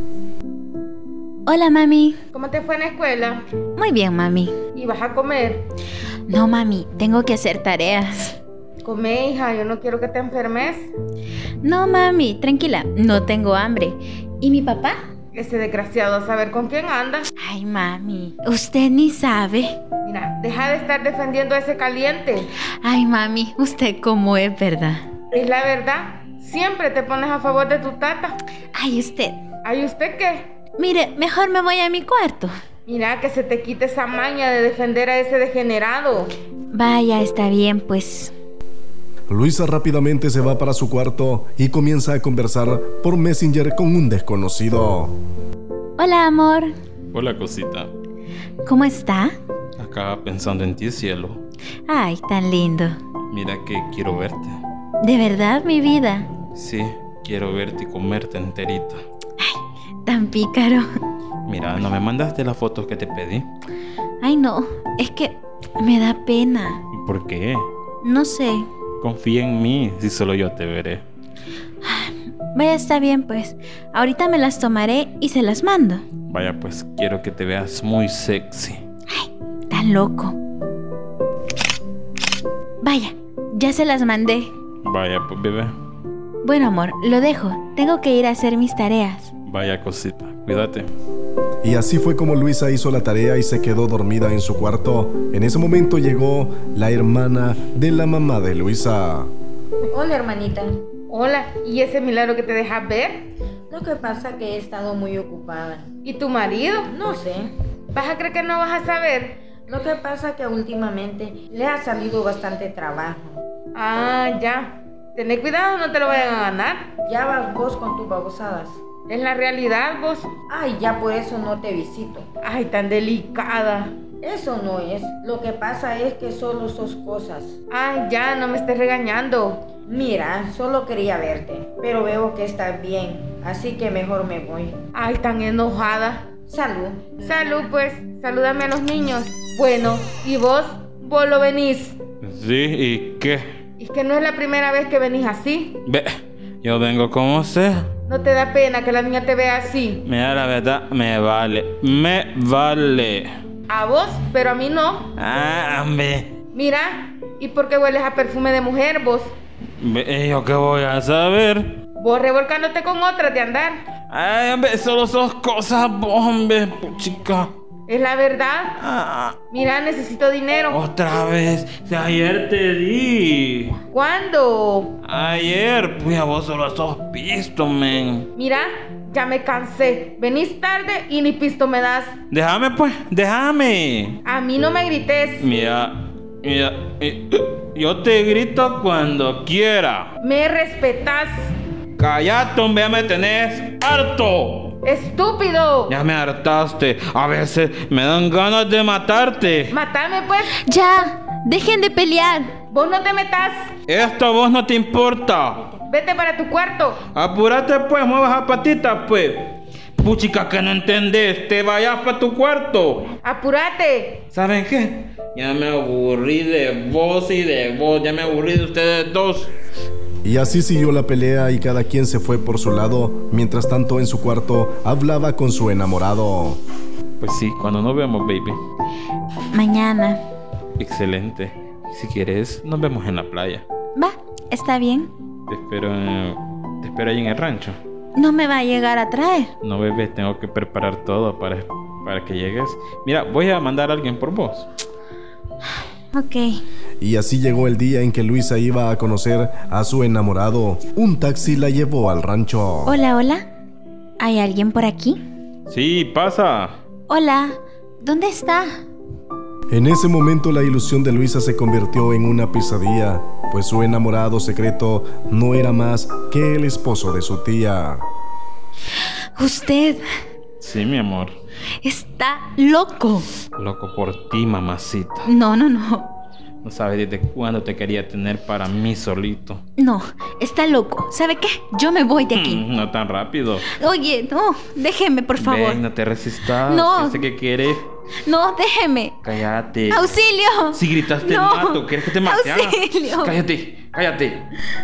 Hola mami. ¿Cómo te fue en la escuela? Muy bien mami. ¿Y vas a comer? No mami, tengo que hacer tareas. Come hija, yo no quiero que te enfermes. No, mami, tranquila, no tengo hambre. ¿Y mi papá? Ese desgraciado a saber con quién anda. Ay, mami, usted ni sabe. Mira, deja de estar defendiendo a ese caliente. Ay, mami, usted cómo es, ¿verdad? Es la verdad. Siempre te pones a favor de tu tata. Ay, usted. ¿Ay, usted qué? Mire, mejor me voy a mi cuarto. Mira, que se te quite esa maña de defender a ese degenerado. Vaya, está bien, pues. Luisa rápidamente se va para su cuarto y comienza a conversar por Messenger con un desconocido. Hola, amor. Hola, cosita. ¿Cómo está? Acá pensando en ti, cielo. Ay, tan lindo. Mira que quiero verte. ¿De verdad, mi vida? Sí, quiero verte y comerte enterita. Ay, tan pícaro. Mira, ¿no me mandaste las fotos que te pedí? Ay, no. Es que me da pena. ¿Y por qué? No sé. Confía en mí, si solo yo te veré. Vaya, está bien pues. Ahorita me las tomaré y se las mando. Vaya, pues quiero que te veas muy sexy. Ay, tan loco. Vaya, ya se las mandé. Vaya, pues bebé. Bueno, amor, lo dejo. Tengo que ir a hacer mis tareas. Vaya cosita, cuídate. Y así fue como Luisa hizo la tarea y se quedó dormida en su cuarto. En ese momento llegó la hermana de la mamá de Luisa. Hola, hermanita. Hola, ¿y ese milagro que te dejas ver? Lo que pasa que he estado muy ocupada. ¿Y tu marido? No sé. ¿Vas a creer que no vas a saber? Lo que pasa que últimamente le ha salido bastante trabajo. Ah, ya. Tené cuidado, no te lo vayan a ganar. Ya vas vos con tus babosadas. Es la realidad, vos. Ay, ya por eso no te visito. Ay, tan delicada. Eso no es. Lo que pasa es que solo sos cosas. Ay, ya, no me estés regañando. Mira, solo quería verte, pero veo que estás bien, así que mejor me voy. Ay, tan enojada. Salud. Salud, pues. Salúdame a los niños. Bueno, ¿y vos? Vos lo venís. Sí, ¿y qué? Es que no es la primera vez que venís así. Ve, yo vengo como sea. ¿No te da pena que la niña te vea así? Mira, la verdad, me vale. Me vale. A vos, pero a mí no. Ah, hombre. Mira, ¿y por qué hueles a perfume de mujer vos? Ve, ¿Yo qué voy a saber? Vos revolcándote con otras de andar. Ay, hombre, solo sos cosas, vos, hombre, chica. Es la verdad. Ah, Mira, necesito dinero. otra vez. Si ayer te di. ¿Cuándo? Ayer, pues a vos solo sos visto, men. Mira, ya me cansé. Venís tarde y ni pisto me das. Déjame, pues, déjame. A mí no me grites. Mira, mira, eh, yo te grito cuando quiera. Me respetas. Callate, hombre, ya me tenés harto. Estúpido. Ya me hartaste. A veces me dan ganas de matarte. Matame pues. Ya, dejen de pelear. Vos no te metas. Esto a vos no te importa. Vete para tu cuarto. Apúrate pues, muevas a patitas pues. Puchica que no entendés, te vayas para tu cuarto. Apúrate. ¿Saben qué? Ya me aburrí de vos y de vos, ya me aburrí de ustedes dos. Y así siguió la pelea y cada quien se fue por su lado, mientras tanto en su cuarto hablaba con su enamorado. Pues sí, cuando nos vemos, baby. Mañana. Excelente. Si quieres, nos vemos en la playa. Va, está bien. Te espero, eh, te espero ahí en el rancho. No me va a llegar a traer. No, bebé, tengo que preparar todo para, para que llegues. Mira, voy a mandar a alguien por vos. Ok. Y así llegó el día en que Luisa iba a conocer a su enamorado. Un taxi la llevó al rancho. Hola, hola. ¿Hay alguien por aquí? Sí, pasa. Hola, ¿dónde está? En ese momento la ilusión de Luisa se convirtió en una pesadilla, pues su enamorado secreto no era más que el esposo de su tía. Usted Sí, mi amor. está loco. Loco por ti, mamacita. No, no, no. No sabes desde cuándo te quería tener para mí solito. No, está loco. ¿Sabe qué? Yo me voy de aquí. Mm, No tan rápido. Oye, no, déjeme, por favor. Ven, no te resistas. No. Yo sé que quieres. No, déjeme. Cállate. ¡Auxilio! Si gritaste, No. mato. ¿Quieres que te mate? ah? ¡Auxilio! Cállate, cállate.